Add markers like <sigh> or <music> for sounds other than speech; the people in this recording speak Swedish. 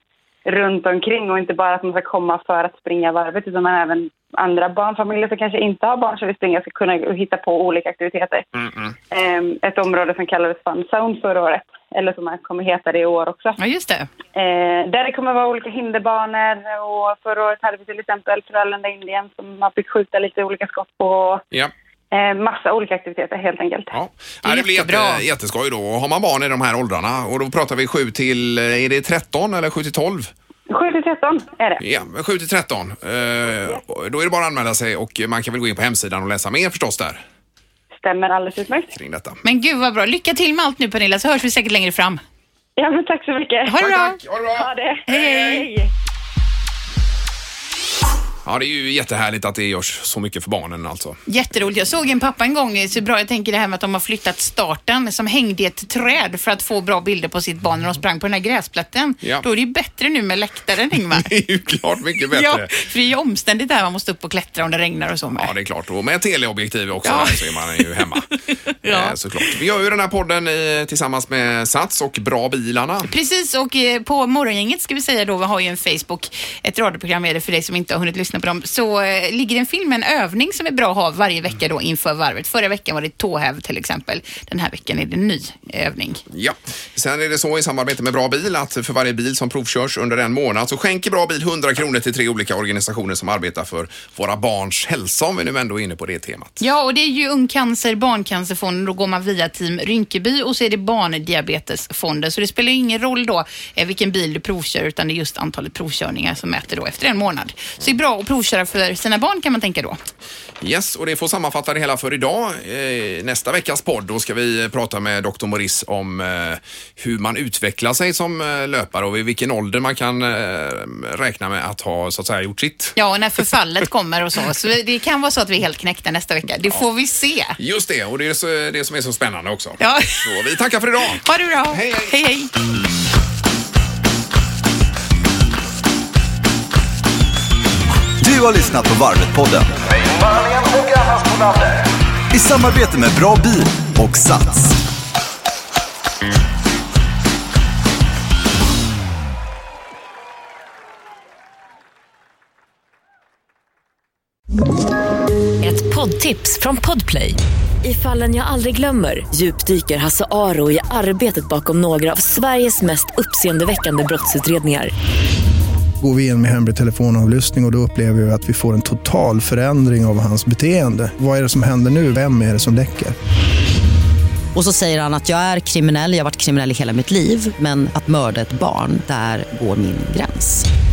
runt omkring och inte bara att man ska komma för att springa varvet utan man även andra barnfamiljer som kanske inte har barn som vill springa ska kunna hitta på olika aktiviteter. Eh, ett område som kallades Fun Zone förra året, eller som man kommer heta det i år också. Ja, just det. Eh, där det kommer vara olika hinderbanor och förra året hade vi till exempel Frölunda-Indien som man fick skjuta lite olika skott på. Ja. Eh, massa olika aktiviteter helt enkelt. Ja. Det är Det, det blir jätte, jättebra. jätteskoj då. Och Har man barn i de här åldrarna och då pratar vi 7 till, eh, är det 13 eller 7 till 12? 7 till 13 är det. Ja, men 7 till 13. Eh, och då är det bara att anmäla sig och man kan väl gå in på hemsidan och läsa mer förstås där Stämmer alldeles utmärkt. kring detta. Men gud vad bra. Lycka till med allt nu Pernilla, så hörs vi säkert längre fram. Ja, men tack så mycket. Ha det bra! Ha det bra! Ha det. Hej, hej. Ja, det är ju jättehärligt att det görs så mycket för barnen alltså. <laughs> Jätteroligt. Jag såg en pappa en gång, så bra, jag tänker det här med att de har flyttat starten, som hängde i ett träd för att få bra bilder på sitt barn när de sprang på den här gräsplätten. Ja. Då är det ju bättre nu med läktaren, Ingmar. <laughs> Det är ju klart mycket ja, bättre. för det är ju omständigt det här, man måste upp och klättra om det regnar och så. med. Ja, det är klart. Och med teleobjektiv också Ja. där, så är man ju hemma. <laughs> Ja. eh, såklart. Vi gör ju den här podden eh, tillsammans med Sats och Bra Bilarna. Precis, och eh, på morgongänget ska vi säga då, vi har ju en Facebook, ett radioprogram är det för dig som inte har hunnit lyssna på dem, så eh, ligger det en film, en övning som är bra att ha varje vecka då inför varvet. Förra veckan var det tåhäv till exempel. Den här veckan är det en ny övning. Ja. Sen är det så i samarbete med Bra Bil att för varje bil som provkörs under en månad så skänker Bra Bil 100 kronor till tre olika organisationer som arbetar för våra barns hälsa om vi nu ändå är inne på det temat. Ja, och det är ju Ungcancer, Barncancerfonden, då går man via Team Rinkeby och så är det Barndiabetesfonden. Så det spelar ju ingen roll då eh, vilken bil du provkör utan det är just antalet provkörningar som mäter då efter en månad. Så det är bra att provköra för sina barn kan man tänka då. Yes, och det får sammanfatta det hela för idag. Eh, nästa veckas podd, då ska vi prata med Dr. Morris om eh, hur man utvecklar sig som eh, löpare och vid vilken ålder man kan eh, räkna med att ha så att säga gjort sitt. Ja, och när förfallet kommer och så. Så det kan vara så att vi är helt knäckta nästa vecka. Det får vi se. Just det, och det är så, det som är så spännande också. Ja. Så vi tackar för idag. Ha det bra. Hej, hej. hej, hej. Du har lyssnat på Varvet-podden. I samarbete med Bra Bil och Sats. Ett poddtips från Podplay. I fallen jag aldrig glömmer djupdyker Hasse Aro i arbetet bakom några av Sveriges mest uppseendeväckande brottsutredningar. Går vi in med hemlig telefonavlyssning och, och då upplever vi att vi får en total förändring av hans beteende. Vad är det som händer nu? Vem är det som läcker? Och så säger han att jag är kriminell, jag har varit kriminell i hela mitt liv men att mörda ett barn, där går min gräns.